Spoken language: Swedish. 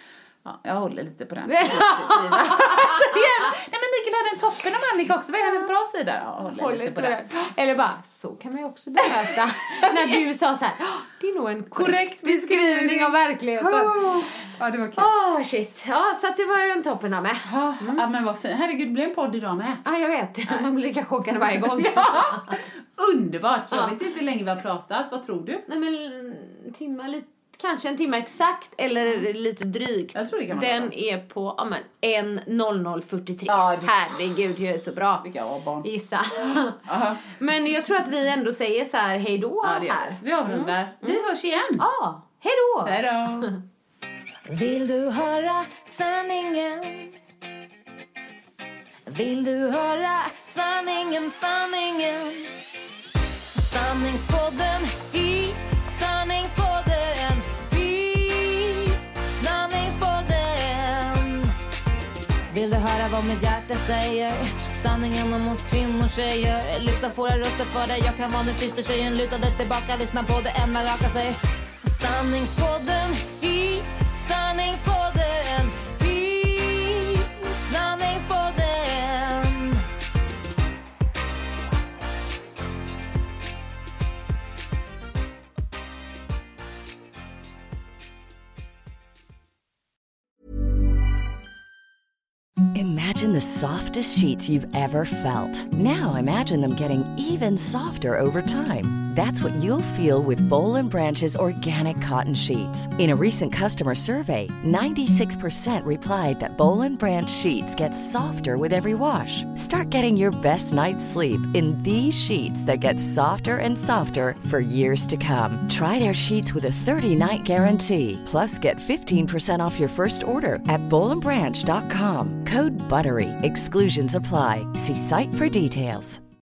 Ja, jag håller lite på den positiva sidan. Nej men Mikael hade en toppen av Annika också. Vad är hennes bra sida? Ja, håller, Håller lite på på den. den. Eller bara, så kan man ju också bemöta. När du sa så här, "Ah, det är nog en korrekt, Korrekt beskrivning beskrivning." av verkligheten. Ja, det var kul. Åh shit, ja så det var ju en toppen av med. Ja, ja, men vad fint. Herregud, det blev en podd idag med. Ja jag vet, man blir lika chockad varje gång. Ja, underbart. Jag Ja. vet inte hur länge vi har pratat. Vad tror du? Nej men en timma, lite, kanske en timme exakt eller lite drygt. Jag tror det kan vara Den bra. är på, ja men 1.0043. Ja, det- Herregud, jag är så bra. Vilka barn. Gissa. Men jag tror att vi ändå säger så här hej då Ja, det här. vi. Avrundar. Vi hörs igen. Ja, hej då! Hej då. Vill du höra sanningen? Vill du höra sanningen, sanningen? Sanningspodden i sanningspodden sanningspodden Vill du höra vad mitt hjärta säger? Sanningen om oss kvinnor, tjejer. Lyfta våra röster för dig. Jag kan vara din syster, tjejen. Luta dig tillbaka. Lyssna på det än man rakar sig. Sanningspodden i sanningspodden i sanningspodden. Imagine the softest sheets you've ever felt. Now imagine them getting even softer over time. That's what you'll feel with Bowl and Branch's organic cotton sheets. In a recent customer survey, 96% replied that Bowl and Branch sheets get softer with every wash. Start getting your best night's sleep in these sheets that get softer and softer for years to come. Try their sheets with a 30-night guarantee. Plus, get 15% off your first order at bowlandbranch.com. Code BUTTERY. Exclusions apply. See site for details.